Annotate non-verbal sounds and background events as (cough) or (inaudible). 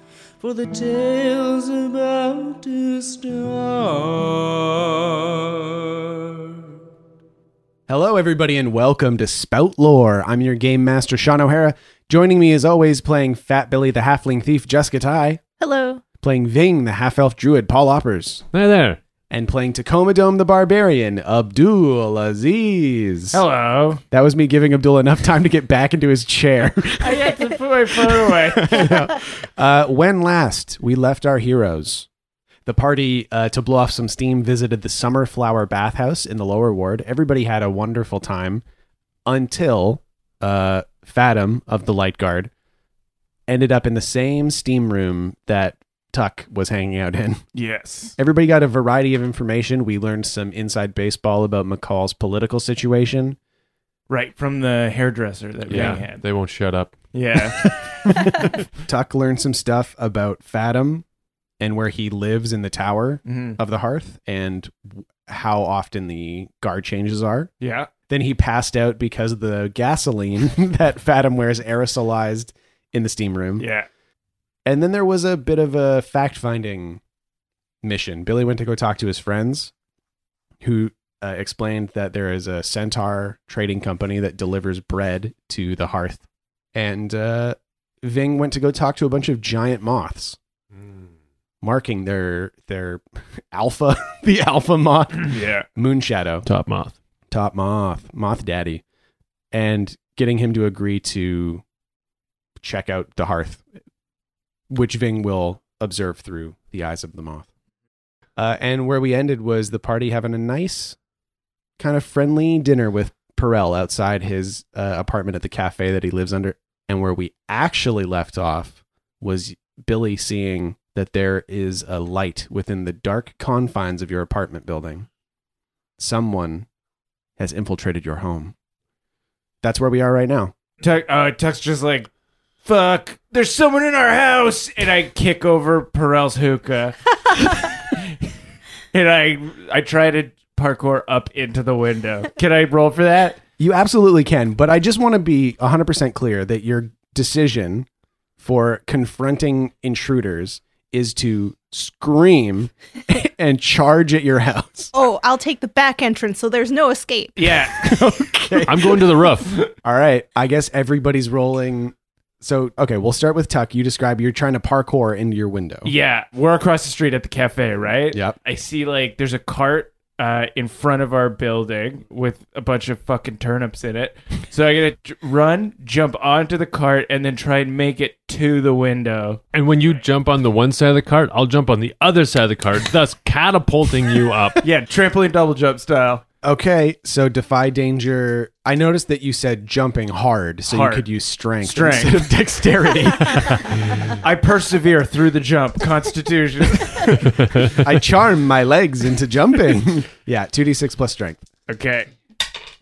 for the tale's about to start. Hello, everybody, and welcome to Spout Lore. I'm your game master, Sean O'Hara. Joining me, as always, playing Fat Billy the Halfling Thief, Jessica Ty, Hello. playing Ving the Half Elf Druid, Paul Oppers, Hi there. and playing Tacoma Dome the Barbarian, Abdul Aziz. Hello. That was me giving Abdul enough time to get back into his chair. (laughs) I got to put my phone away. Uh, when last we left our heroes, the party, uh, to blow off some steam, visited the Summer Flower Bathhouse in the lower ward. Everybody had a wonderful time until uh, Fathom of the Light Guard ended up in the same steam room that Tuck was hanging out in. (laughs) yes. Everybody got a variety of information. We learned some inside baseball about McCall's political situation. Right from the hairdresser that Yeah, we had. they won't shut up. (laughs) yeah. Tuck learned some stuff about Fathom and where he lives in the tower. Mhm. of the hearth and w- how often the guard changes are. Yeah. Then he passed out because of the gasoline (laughs) that Fathom wears aerosolized in the steam room. Yeah. And then there was a bit of a fact finding mission. Billy went to go talk to his friends who uh, explained that there is a centaur trading company that delivers bread to the hearth. And uh, Ving went to go talk to a bunch of giant moths. Marking their their (laughs) alpha, the alpha moth, Yeah. Moonshadow, Top moth. top moth, moth daddy, and getting him to agree to check out the hearth, which Ving will observe through the eyes of the moth. Uh, and where we ended was the party having a nice, kind of friendly dinner with Perel outside his uh, apartment at the cafe that he lives under. And where we actually left off was Billy seeing that there is a light within the dark confines of your apartment building. Someone has infiltrated your home. That's where we are right now. Tuck, uh, Tuck's just like, fuck, there's someone in our house. And I kick over Perel's (laughs) hookah. and I I try to parkour up into the window. Can I roll for that? You absolutely can, but I just want to be 100% clear that your decision for confronting intruders is to scream (laughs) and charge at your house. Oh, I'll take the back entrance so there's no escape. (laughs) Yeah. I'm going to the roof. All right, I guess everybody's rolling. So, okay, we'll start with Tuck. You describe you're trying to parkour into your window. Yeah, we're across the street at the cafe, right? Yep. I see like there's a cart uh, in front of our building with a bunch of fucking turnips in it. So I gotta j- run, jump onto the cart, and then try and make it to the window. And when you jump on the one side of the cart, I'll jump on the other side of the cart, thus catapulting you up. Yeah, trampoline double jump style. Okay, so defy danger. I noticed that you said jumping hard, so Hard. you could use strength, Strength. instead of dexterity. (laughs) I persevere through the jump. (laughs) Constitution. I charm my legs into (laughs) jumping. yeah, 2d6 plus strength. okay.